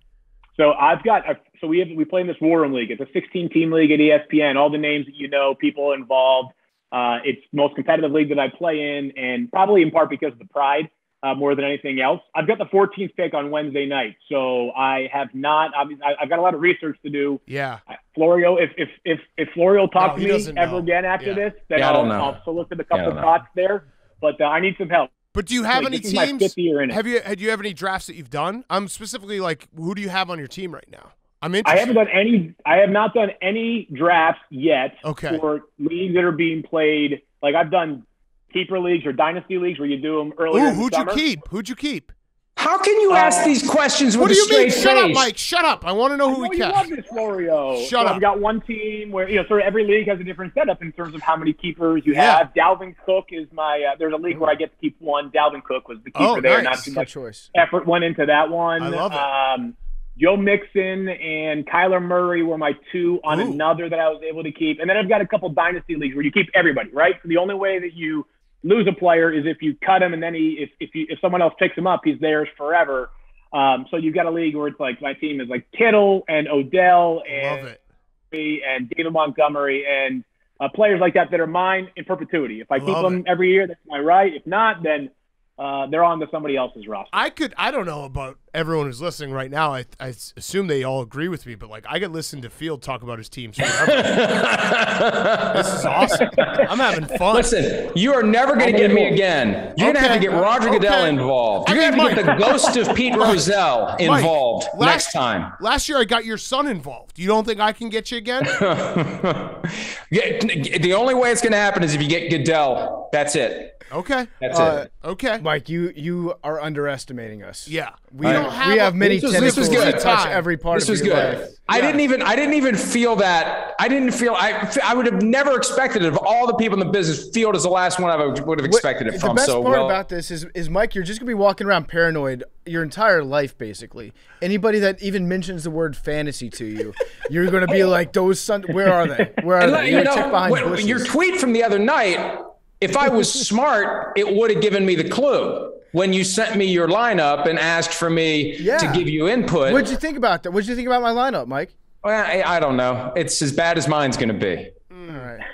So I've got a, so we have we play in this War Room League. It's a 16 team league at ESPN. All the names that you know, people involved. Uh, it's most competitive league that I play in, and probably in part because of the pride uh, more than anything else. I've got the 14th pick on Wednesday night, so I have not. I mean, I- I've got a lot of research to do. Yeah. Florio, if if if if Florio talks No, to me ever know. again after Yeah. this, then Yeah, I I'll, don't know. I'll solicit a couple don't thoughts there. But uh, I need some help. But do you have Like, any this is my teams? fifth year in it. Have you had you have any drafts that you've done? I'm specifically like, who do you have on your team right now? I'm interested. I haven't done any. I have not done any drafts yet Okay. for leagues that are being played. Like I've done keeper leagues or dynasty leagues where you do them earlier. Ooh, in the who'd you keep? Who'd you keep? How can you ask these questions with What do you straight mean? Shut up. Mike. Shut up. I want to know I who know we you kept. love this, Florio. Shut so up. I've got one team where you know, sort of every league has a different setup in terms of how many keepers you Yeah. have. Dalvin Cook is my. Uh, there's a league where I get to keep one. Dalvin Cook was the keeper Oh, there. nice. Not too Good much choice. effort went into that one. I love it. Um, Joe Mixon and Kyler Murray were my two on Ooh. another that I was able to keep. And then I've got a couple dynasty leagues where you keep everybody, right? So the only way that you lose a player is if you cut him and then he if if, you, if someone else picks him up, he's theirs forever. Um, so you've got a league where it's like my team is like Kittle and Odell Love and it. and David Montgomery and uh, players like that that are mine in perpetuity. If I, keep them it. every year, that's my right. If not, then uh, they're on to somebody else's roster. I could. I don't know about everyone who's listening right now. I assume they all agree with me, but like I could listen to Field talk about his teams forever. this is awesome. I'm having fun. Listen, you are never going to get me again. You're going to have to get Roger Goodell involved. You're going to have to get the ghost of Pete Rozelle Mike, involved last- next time. Last year I got your son involved. You don't think I can get you again? The only way it's going to happen is if you get Goodell. That's it. Okay. That's Uh, it. Okay. Mike, you you are underestimating us. Yeah. We I don't don't have, have we have many This was- this was good. that touch every part This of was your good. life. I Yeah. didn't even I didn't even feel that. I didn't feel I I would have never expected it of all the people in the business. Field is the last one I would would have expected it from. the from. best so part well, about this is, is Mike, you're just gonna be walking around paranoid your entire life, basically. Anybody that even mentions the word fantasy to you, you're gonna be like, "Those son, where are they? Where are And they?" let- You're you gonna check behind when- bushes. your tweet from the other night, if I was smart, it would have given me the clue when you sent me your lineup and asked for me Yeah. to give you input. What'd you think about that? What'd you think about my lineup, Mike? Well, I, I don't know. It's as bad as mine's going to be. All right.